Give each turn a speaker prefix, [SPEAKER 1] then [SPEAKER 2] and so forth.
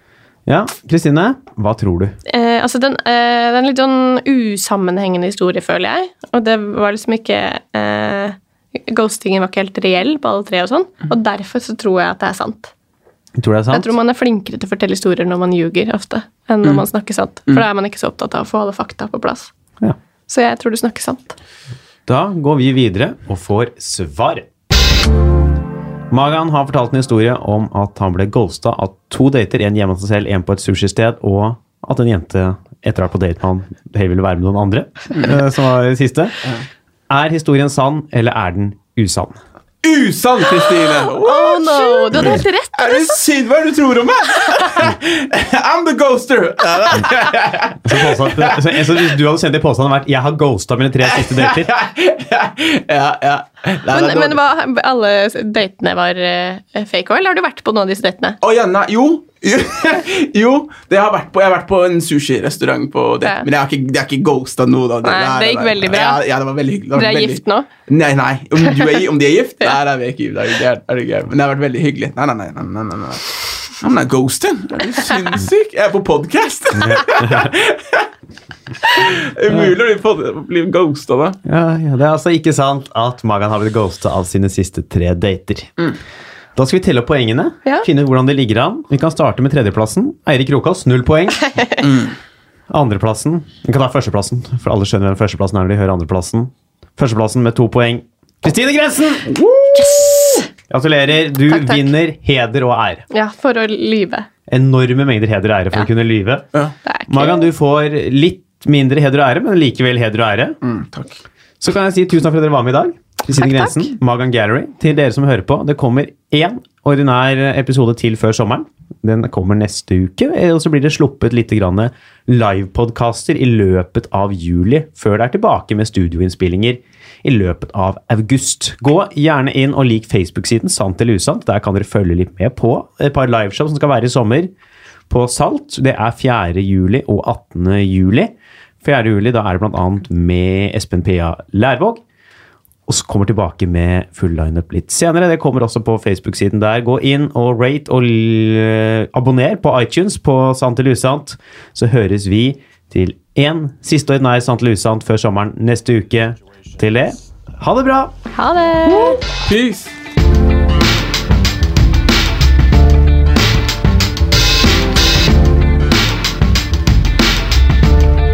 [SPEAKER 1] Ja, Kristine, hva tror du?
[SPEAKER 2] Eh, altså den, eh, den litt sånn usammenhengende historie, føler jeg. Og det var liksom ikke eh, Ghostingen var ikke helt reell på alle tre, og sånn.
[SPEAKER 3] Mhm.
[SPEAKER 2] Og derfor så tror jeg at det er sant.
[SPEAKER 1] Tror du det er
[SPEAKER 2] Jeg
[SPEAKER 1] sant?
[SPEAKER 2] tror man er flinkere til å fortelle historier når man ljuger ofte, enn
[SPEAKER 3] Mhm.
[SPEAKER 2] når man snakker sant. For da er man ikke så opptatt av å få alle fakta på plass.
[SPEAKER 1] Ja.
[SPEAKER 2] Så jeg tror du snakker sant.
[SPEAKER 1] Da går vi videre og får svar. Magan har fortalt en historie om at han ble ghosta av to dater. En hjemme hos seg selv, en på et sushisted, og at en jente etter å ha vært på date med han heller ville være med noen andre. eh, Som var det siste. Er historien sann, eller er den usann?
[SPEAKER 3] Usann, Kristine!
[SPEAKER 2] Oh no! Du hadde helt rett!
[SPEAKER 3] Er det synd hva er det du tror om meg?! I'm the ghoster!
[SPEAKER 1] Så, påstand, så, så hvis du hadde sendt en påstand hadde vært 'jeg har ghosta mine tre siste dater',
[SPEAKER 3] ja, ja. Nei, det
[SPEAKER 2] Men,
[SPEAKER 3] er dårlig.
[SPEAKER 2] men var alle datene var eh, fake òg, eller har du vært på noen av disse datene?
[SPEAKER 3] Å, ja, nei, jo. jo, det har jeg vært på. Jeg har vært på en sushirestaurant på det.
[SPEAKER 2] Ja.
[SPEAKER 3] Men jeg har ikke, jeg har ikke ghosta noen av det.
[SPEAKER 2] Nei,
[SPEAKER 3] Nei,
[SPEAKER 2] det gikk
[SPEAKER 3] nei, nei.
[SPEAKER 2] veldig bra.
[SPEAKER 3] Ja, ja, det var veldig hyggelig. Det har
[SPEAKER 2] Dere
[SPEAKER 3] vært
[SPEAKER 2] er
[SPEAKER 3] veldig-
[SPEAKER 2] gift nå?
[SPEAKER 3] Nei, nei. Om, du er, gi- om de er gift? Nei, nei, vi er ikke gift. Det er gæren- er du gæren. Men det har vært veldig hyggelig. Nei, nei, nei. nei, nei, nei, nei. Han er ghosten. Er du sinnssyk? Jeg er på podkast! Umulig å bli, pod- bli ghosta da.
[SPEAKER 1] Ja, ja, Det er altså ikke sant at Magan har blitt ghosta av sine siste tre dater. Da skal vi telle opp poengene.
[SPEAKER 2] Mm. Ja.
[SPEAKER 1] Finne ut hvordan det ligger an. Vi kan starte med tredjeplassen. Eirik Rokås, null poeng.
[SPEAKER 2] Mm.
[SPEAKER 1] Andreplassen Vi kan ta førsteplassen, for alle skjønner hvem førsteplassen er når de hører andreplassen. Førsteplassen med to poeng. Kristine Grensen! Gratulerer. Du
[SPEAKER 2] Takk, takk.
[SPEAKER 1] vinner heder og ære.
[SPEAKER 2] Ja, for å lyve.
[SPEAKER 1] Enorme mengder heder og ære for
[SPEAKER 2] Ja.
[SPEAKER 1] å kunne lyve.
[SPEAKER 3] Ja.
[SPEAKER 2] Det er ikke
[SPEAKER 1] Magan, du får litt mindre heder og ære, men likevel heder og ære.
[SPEAKER 3] Mm, takk.
[SPEAKER 1] Så kan jeg si tusen takk for at dere var med i dag. Kristine
[SPEAKER 2] Takk,
[SPEAKER 1] Grensen, Magan Gallery. Til dere som hører på, det kommer én ordinær episode til før sommeren. Den kommer neste uke, eh, og så blir det sluppet litt grann livepodkaster i løpet av juli, før det er tilbake med studioinnspillinger i løpet av august. Gå gjerne inn og lik Facebook-siden Sant eller usant. Der kan dere følge litt med på et par liveshow som skal være i sommer på Salt. Det er 4. juli og 18. juli. 4. juli da er det bl.a. med Espen Pia Lærvåg. Og så kommer tilbake med full lineup litt senere. Det kommer også på Facebook-siden der. Gå inn og rate og l- abonner på iTunes på Sant eller usant. Så høres vi til én siste ordinær Sant eller usant før sommeren neste uke. Til det, ha det bra!
[SPEAKER 2] Ha det!
[SPEAKER 3] Peace.